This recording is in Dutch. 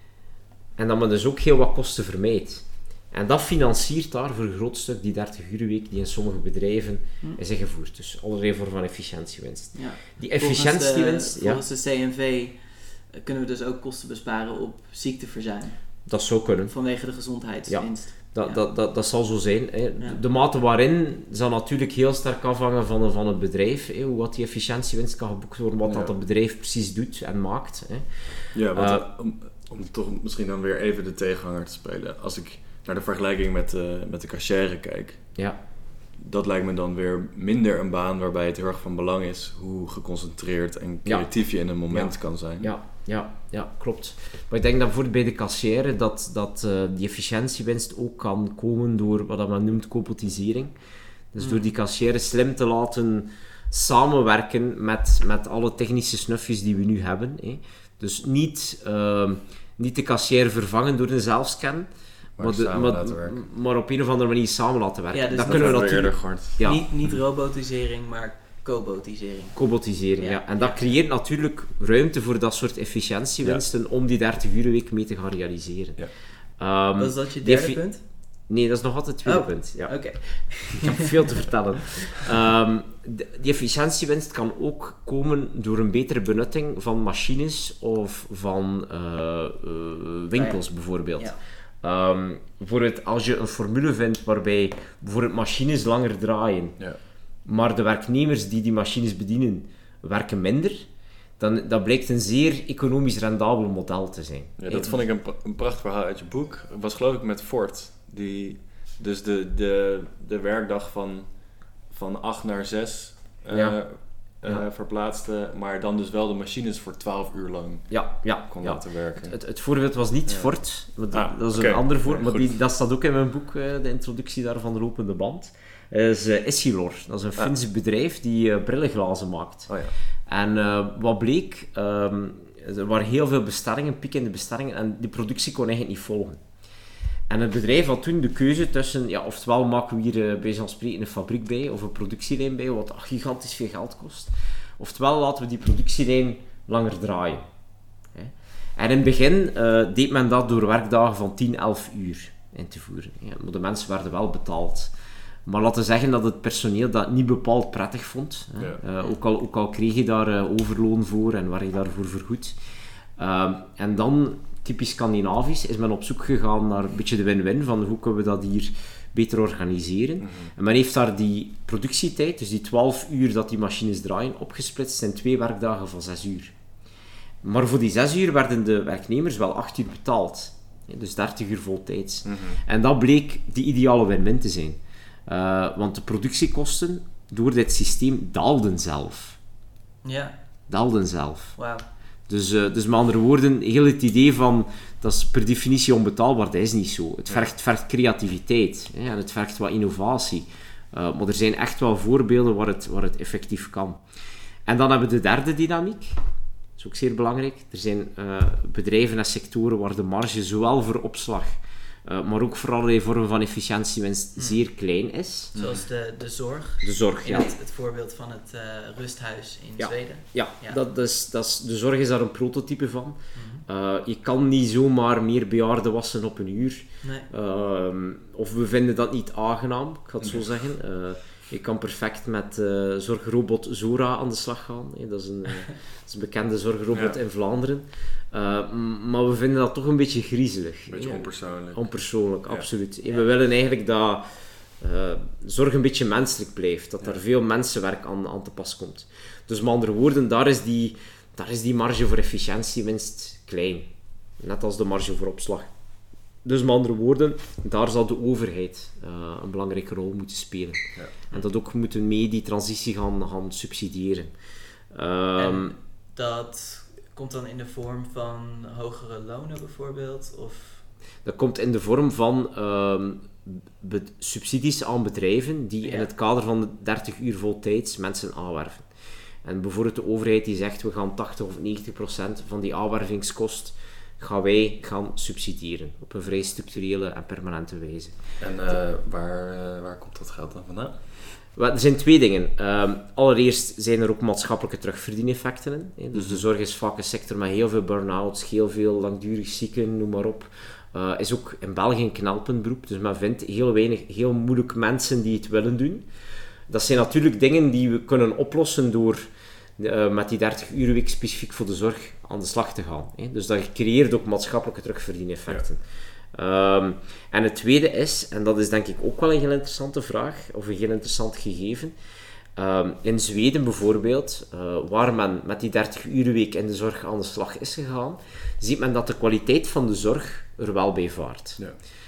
En dat men dus ook heel wat kosten vermijdt. En dat financiert daar voor een groot stuk die 30 uur week die in sommige bedrijven hm. is ingevoerd. Dus allerlei vormen van efficiëntiewinst. Ja. Die efficiëntiewinst... Volgens de, volgens de CNV kunnen we dus ook kosten besparen op ziekteverzuim. Dat zou kunnen. Vanwege de gezondheidswinst. Ja. Dat, dat, dat, dat zal zo zijn. Hè. De mate waarin zal natuurlijk heel sterk afhangen van, van het bedrijf. Hè. Hoe wat die efficiëntiewinst kan geboekt worden, wat dat het bedrijf precies doet en maakt. Hè. Ja, want, uh, om, om toch misschien dan weer even de tegenhanger te spelen. Als ik naar de vergelijking met, uh, met de cashier kijk. Ja. Dat lijkt me dan weer minder een baan waarbij het heel erg van belang is hoe geconcentreerd en creatief je in een moment kan zijn. Ja, ja, ja, klopt. Maar ik denk dat bijvoorbeeld bij de kassière dat, dat uh, die efficiëntiewinst ook kan komen door wat men noemt copotisering. Dus door mm. die kassière slim te laten samenwerken met, met alle technische snufjes die we nu hebben. Hè. Dus niet, uh, niet de kassière vervangen door een zelfscan, maar, de, maar, maar, op een of andere manier samen laten werken. Ja, dus dat kunnen we natuurlijk. Ja. Niet, niet robotisering, maar Cobotisering. Cobotisering, ja. En dat creëert natuurlijk ruimte voor dat soort efficiëntiewinsten om die 30 uur week mee te gaan realiseren. Ja. Um, Was dat je derde punt? Nee, dat is nog altijd het tweede oh, punt. Ja. Oké. Ik heb veel te vertellen. Um, die efficiëntiewinst kan ook komen door een betere benutting van machines of van uh, uh, winkels ah, bijvoorbeeld. Ja. Um, bijvoorbeeld als je een formule vindt waarbij bijvoorbeeld machines langer draaien. Ja maar de werknemers die die machines bedienen werken minder, dan dat blijkt een zeer economisch rendabel model te zijn. Ja, dat vond ik een, een prachtig verhaal uit je boek. Het was geloof ik met Ford, die dus de, de, de werkdag van, van 8 naar 6 uh, eh, uh, verplaatste, maar dan dus wel de machines voor 12 uur lang ja, ja, kon laten werken. Het, het, voorbeeld was niet Ford, dat, ah, dat is een ander voorbeeld, maar die, dat staat ook in mijn boek, uh, de introductie daarvan, de lopende band is uh, Essilor. Dat is een Fins bedrijf die uh, brillenglazen maakt. Oh, ja. En uh, wat bleek, um, er waren heel veel bestellingen, piekende bestellingen, en die productie kon eigenlijk niet volgen. En het bedrijf had toen de keuze tussen, ja, oftewel maken we hier bij zo'n spreken een fabriek bij, of een productielijn bij, wat gigantisch veel geld kost. Oftewel laten we die productielijn langer draaien. En in het begin deed men dat door werkdagen van 10, 11 uur in te voeren. Maar de mensen werden wel betaald. Maar laten we zeggen dat het personeel dat niet bepaald prettig vond. Hè. Uh, ook, al, ook al kreeg je daar uh, overloon voor en waar je daarvoor vergoed. Uh, en dan, typisch Scandinavisch, is men op zoek gegaan naar een beetje de win-win van hoe kunnen we dat hier beter organiseren. Mhm. En men heeft daar die productietijd, dus die 12 uur dat die machines draaien, opgesplitst in twee werkdagen van 6 uur. Maar voor die 6 uur werden de werknemers wel 8 uur betaald. Dus 30 uur voltijds. Mm En dat bleek de ideale win-win te zijn. Uh, want de productiekosten door dit systeem daalden zelf. Ja. Daalden zelf. Wauw. Dus, uh, dus met andere woorden, heel het idee van dat is per definitie onbetaalbaar, dat is niet zo. Het vergt, vergt creativiteit hè, en het vergt wat innovatie. Uh, maar er zijn echt wel voorbeelden waar het, waar het effectief kan. En dan hebben we de derde dynamiek. Dat is ook zeer belangrijk. Er zijn bedrijven en sectoren waar de marge zowel voor opslag maar ook voor allerlei vormen van efficiëntiewinst hmm. zeer klein is. Zoals de, de zorg. De zorg, ja. Het, het, voorbeeld van het rusthuis in Zweden. Ja, ja, Dat is, dat is, de zorg is daar een prototype van. Hmm. je kan niet zomaar meer bejaarden wassen op een uur. Nee. Ehm, of we vinden dat niet aangenaam, ik ga het zo zeggen. Je kan perfect met uh, zorgrobot Zora aan de slag gaan. dat, is een, uh, is een bekende zorgrobot in Vlaanderen. Uh, maar we vinden dat toch een beetje griezelig. Een beetje onpersoonlijk. Onpersoonlijk, absoluut. We willen eigenlijk dat zorg een beetje menselijk blijft. Dat er veel mensenwerk aan, aan te pas komt. Dus met andere woorden, daar is die, daar is die marge voor efficiëntiewinst klein. Net als de marge voor opslag. Dus met andere woorden, daar zal de overheid uh, een belangrijke rol moeten spelen. Ja. En dat ook moeten mee die transitie gaan, gaan subsidiëren. Um, dat komt dan in de vorm van hogere lonen bijvoorbeeld? Of? Dat komt in de vorm van um, subsidies aan bedrijven die in het kader van de 30 uur voltijds mensen aanwerven. En bijvoorbeeld de overheid die zegt we gaan 80 of 90 procent van die aanwervingskost gaan wij gaan subsidiëren op een vrij structurele en permanente wijze. En uh, waar, uh, waar komt dat geld dan vandaan? er zijn twee dingen. Um, allereerst zijn er ook maatschappelijke terugverdieneffecten in. Dus de mhm. zorg is vaak een sector met heel veel burn-outs, heel veel langdurig zieken, noem maar op. Uh, is ook in België een knelpuntberoep, dus men vindt heel weinig, heel moeilijk mensen die het willen doen. Dat zijn natuurlijk dingen die we kunnen oplossen door uh, met die 30 uur week specifiek voor de zorg aan de slag te gaan. Hè. Dus dat creëert ook maatschappelijke terugverdieneffecten. Ja. Um, en het tweede is, en dat is denk ik ook wel een heel interessante vraag, of een heel interessant gegeven. Um, in Zweden bijvoorbeeld, uh, waar men met die 30 uur week in de zorg aan de slag is gegaan, ziet men dat de kwaliteit van de zorg er wel bij vaart. Ja.